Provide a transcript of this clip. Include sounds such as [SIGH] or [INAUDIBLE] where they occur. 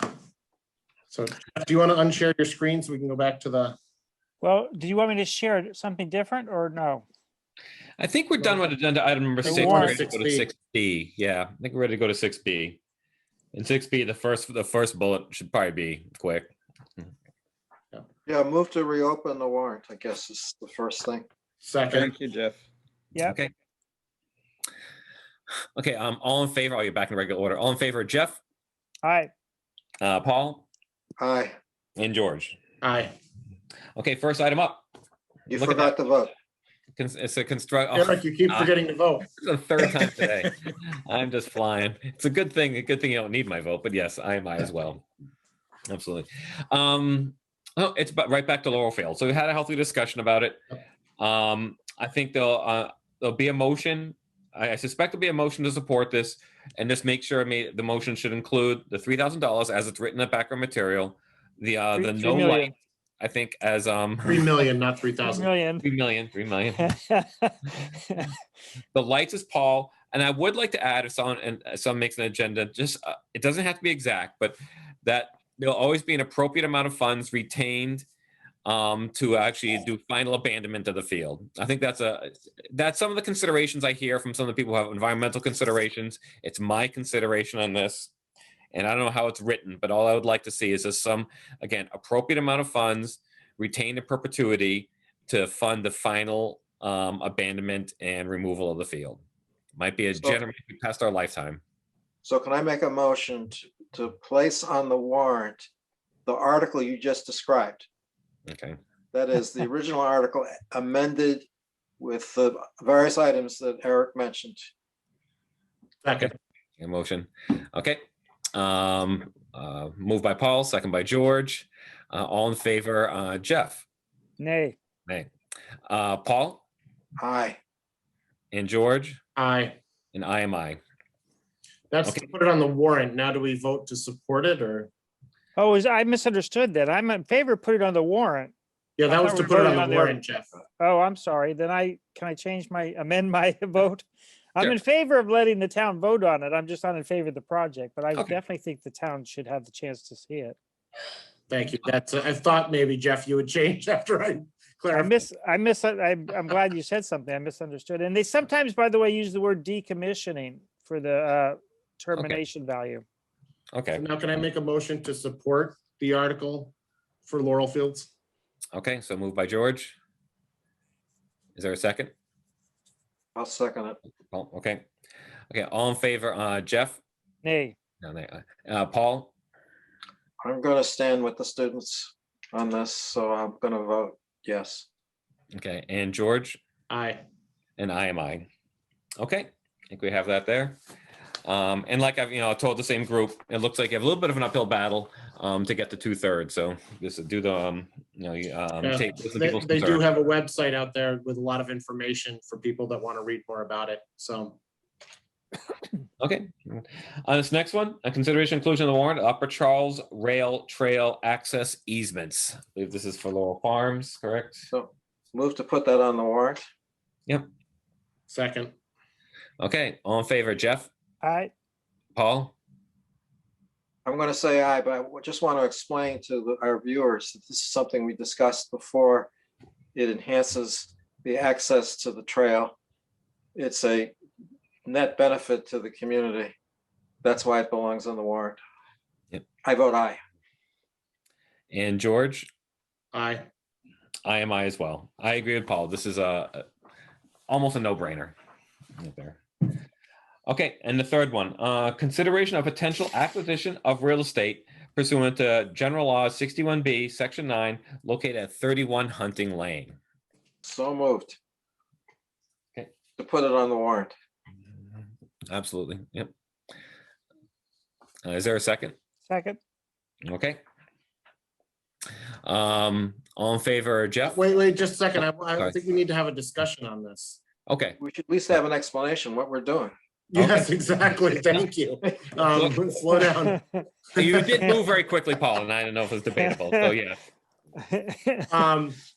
So Jeff, do you want to unshare your screen so we can go back to the, Well, do you want me to share something different or no? I think we're done with agenda item number The six. We're warrant. ready to go to 6B. six B. Yeah, I think we're ready to go to six B. And six B, the first, the first bullet should probably be quick. Yeah, move to reopen the warrant, I guess is the first thing. second, Thank you, Jeff. Yeah, Okay. Okay, um, all in favor, I'll get back in regular order. All in favor, Jeff, I, uh, Paul Aye, and George. aye. Okay, first item up. you Look at forgot to vote. Cons- It's a construct. oh, Eric, you keep aye. forgetting to vote. It's the [LAUGHS] third time today. I'm just flying. It's a good thing. A good thing you don't need my vote, but yes, I am I as well. Absolutely. Um, oh, it's but right back to Laurel Field. So we had a healthy discussion about it. Um, I think there'll uh, there'll be a motion. I, I suspect there'll be a motion to support this, and just make sure I mean the motion should include the three thousand dollars as it's written in the background material. The uh Three- the three no million. light, I think as um [LAUGHS] Three million, not three three thousand. million. [LAUGHS] three million, three million. The lights is Paul, and I would like to add if someone and uh, someone makes an agenda, just uh, it doesn't have to be exact, but that there'll always be an appropriate amount of funds retained um, to actually do final abandonment of the field. I think that's a that's some of the considerations I hear from some of the people who have environmental considerations. It's my consideration on this, and I don't know how it's written, but all I would like to see is just some again appropriate amount of funds retained in perpetuity to fund the final um, abandonment and removal of the field. Might be a So- generation past our lifetime. So can I make a motion to, to place on the warrant the article you just described? Okay. That is [LAUGHS] the original article amended with the various items that Eric mentioned. Second, A motion. Okay. Um, uh, moved by Paul, second by George. Uh, all in favor, uh, Jeff, Nay, nay. Uh, Paul Aye, and George aye. and I am I. That's to Okay. put it on the warrant. Now do we vote to support it or? oh, is, I misunderstood that. I'm in favor, of put it on the warrant. Yeah, I that was thought to we put it voted on on the the- warrant, Jeff. Oh, I'm sorry. Then I, can I change my, amend my [LAUGHS] vote? I'm Sure. in favor of letting the town vote on it. I'm just not in favor of the project, but I Okay. definitely think the town should have the chance to see it. Thank you. That's, I thought maybe Jeff, you would [LAUGHS] change after I I clarified. miss, I miss, I, I'm glad you said something. I misunderstood. And they sometimes, by the way, use the word decommissioning for the uh, termination value. Okay. Now can I make a motion to support the article for Laurel Fields? Okay. So moved by George. Is there a second? I'll second it. Paul, okay. Okay. All in favor, uh, Jeff, Nay, no, nay, uh, Paul I'm gonna stand with the students on this, so I'm gonna vote yes. Okay. And George? Aye. And I am I. Okay, I think we have that there. Um, and like I've, you know, told the same group, it looks like you have a little bit of an uphill battle um, to get to two thirds. So just do the, um, you know, you, um, Yeah, take. listen to They, people's they do concerns. have a website out there with a lot of information for people that want to read more about it. So Okay. On this next one, a consideration inclusion of the warrant, Upper Charles Rail Trail Access Easements. I believe this is for Laurel Farms, correct? So move to put that on the warrant. second, Okay, all in favor, Jeff, I, Paul? I'm going to say aye, but I w- just want to explain to the- our viewers that this is something we discussed before. It enhances the access to the trail. It's a net benefit to the community. That's why it belongs on the warrant. Yep. I vote aye. And George? aye. I am I as well. I agree with Paul. This is a a- almost a no-brainer. right there. Okay, and the third one, uh, consideration of potential acquisition of real estate pursuant to General Law sixty-one B, section nine, located at thirty-one Hunting Lane. So moved. Okay. To put it on the warrant. Absolutely, yep. Uh, Is there a second? second, Okay. Um, all in favor, Jeff? Wait, wait, just a second. I, I Sorry. think we need to have a discussion on this. Okay, We should at least have an explanation what we're doing. Okay. [LAUGHS] Yes, exactly. Thank you. Um, [LAUGHS] slow down. [LAUGHS] you did move very quickly, Paul, and I don't know if it's debatable, so yeah. Um,